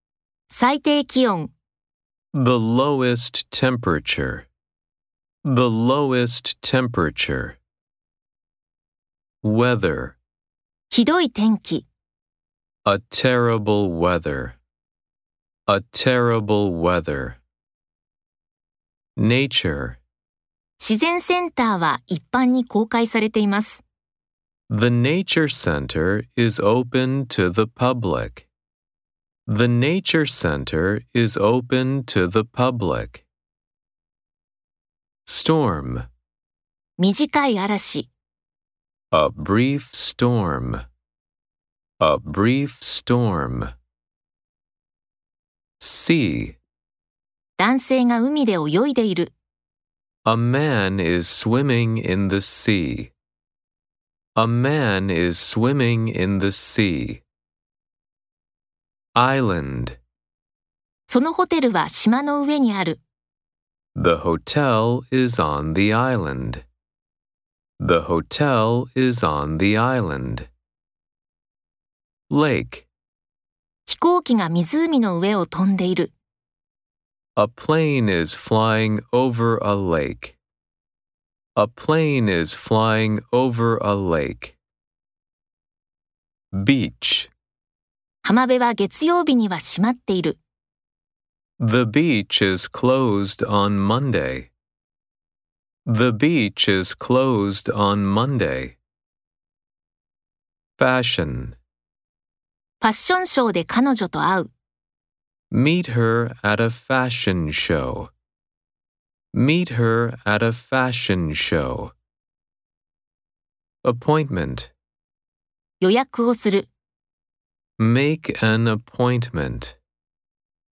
最低気温、 The lowest temperature. The lowest temperature. Weather. ひどい天気、 A terrible weather. A terrible weather. Nature. 自然センターは一般に公開されています。 The Nature Center is open to the public. The Nature Center is open to the public. Storm. 短い嵐、 A brief storm. A brief storm. Sea. 男性が海で泳いでいる。 A man is swimming in the sea. A man is swimming in the sea. Island. そのホテルは島の上にある。 The hotel is on the island. The hotel is on the island. Lake. 飛行機が湖の上を飛んでいる。 A plane is flying over a lake. A plane is flying over a lake. Beach. 浜辺は月曜日には閉まっている。 The beach is closed on Monday. The beach is closed on Monday. Fashion. ファッションショーで彼女と会う。 Meet her at a fashion show. Meet her at a fashion show. Appointment. 予約をする。 Make an appointment.